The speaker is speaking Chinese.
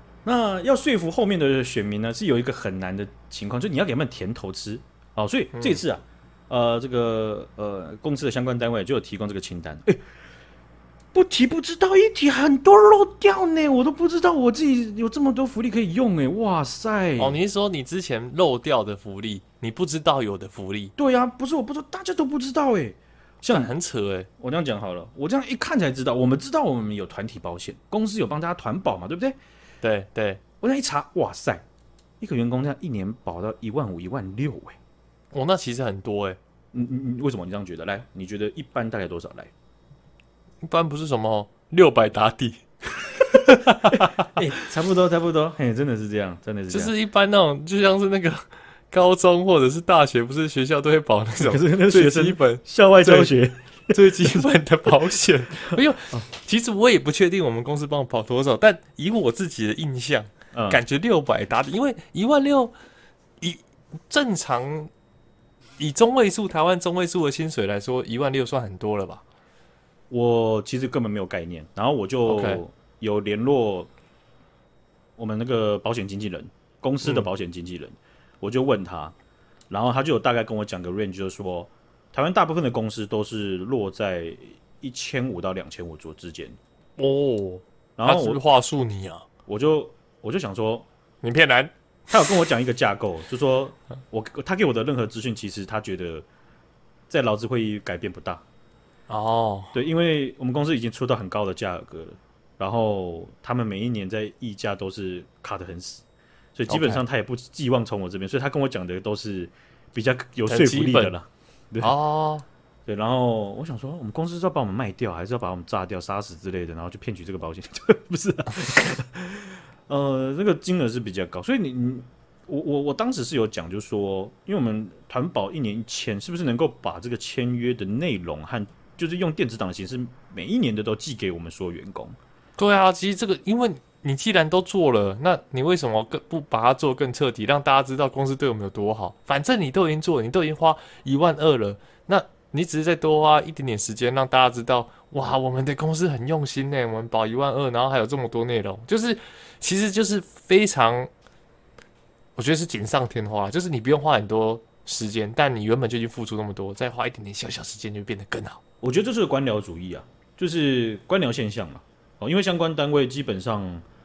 那要说服后面的选民呢，是有一个很难的情况，就是你要给他们甜头吃哦。所以嗯这次啊，呃，这个呃公司的相关单位就有提供这个清单。哎，不提不知道，一提很多漏掉呢，我都不知道我自己有这么多福利可以用哎，哇塞！哦，你是说你之前漏掉的福利，你不知道有的福利，对呀、不是我不知道，大家都不知道哎。像很扯哎、我这样讲好了，我这样一看才知道，我们知道我们有团体保险，公司有帮大家团保嘛，对不对？对对，我这样一查，哇塞，一个员工这样一年保到一万五、一万六，哎，哦，那其实很多哎、嗯嗯，嗯为什么你这样觉得？来，你觉得一般大概多少？来，一般不是什么六百打底，哎、差不多，差不多，嘿，真的是这样，真的是这就样。是一般那种，就像是那个 高中或者是大学，不是学校都会保那 可种是那学最基生本、 校外教学，最基本的保险。 哎呦，其实我也不确定我们公司帮我保多少，但以我自己的印象，嗯，感觉六百打底，因为一万六以正常以中位数台湾中位数的薪水来说，一万六算很多了吧？我其实根本没有概念，然后我就 OK 有联络我们那个保险经纪人，公司的保险经纪人，我就问他，然后他就有大概跟我讲个 range，就是说台湾大部分的公司都是落在一千五到两千五左之间，哦，然后他是不是我话术你啊？我就我就想说，你骗人，他有跟我讲一个架构，就说我他给我的任何资讯，其实他觉得在劳资会议改变不大，哦，对，因为我们公司已经出到很高的价格了，然后他们每一年在议价都是卡得很死，所以基本 OK 上他也不寄望从我这边，所以他跟我讲的都是比较有说服力的啦。对哦，对，然后我想说，我们公司是要把我们卖掉，还是要把我们炸掉、杀死之类的，然后去骗取这个保险？ 不是、啊，呃，这个金额是比较高，所以你你我我我当时是有讲，就是说，因为我们团保一年一签，是不是能够把这个签约的内容和就是用电子档的形式，每一年的都寄给我们所有员工？对啊，其实这个，因为你既然都做了，那你为什么更不把它做更彻底，让大家知道公司对我们有多好？反正你都已经做了，你都已经花一万二了，那你只是再多花一点点时间，让大家知道，哇，我们的公司很用心呢，我们保一万二，然后还有这么多内容，就是其实就是非常，我觉得是锦上添花，就是你不用花很多时间，但你原本就已经付出那么多，再花一点点小小时间就变得更好。我觉得这是个官僚主义啊，就是官僚现象嘛。哦，因为相关单位基本上，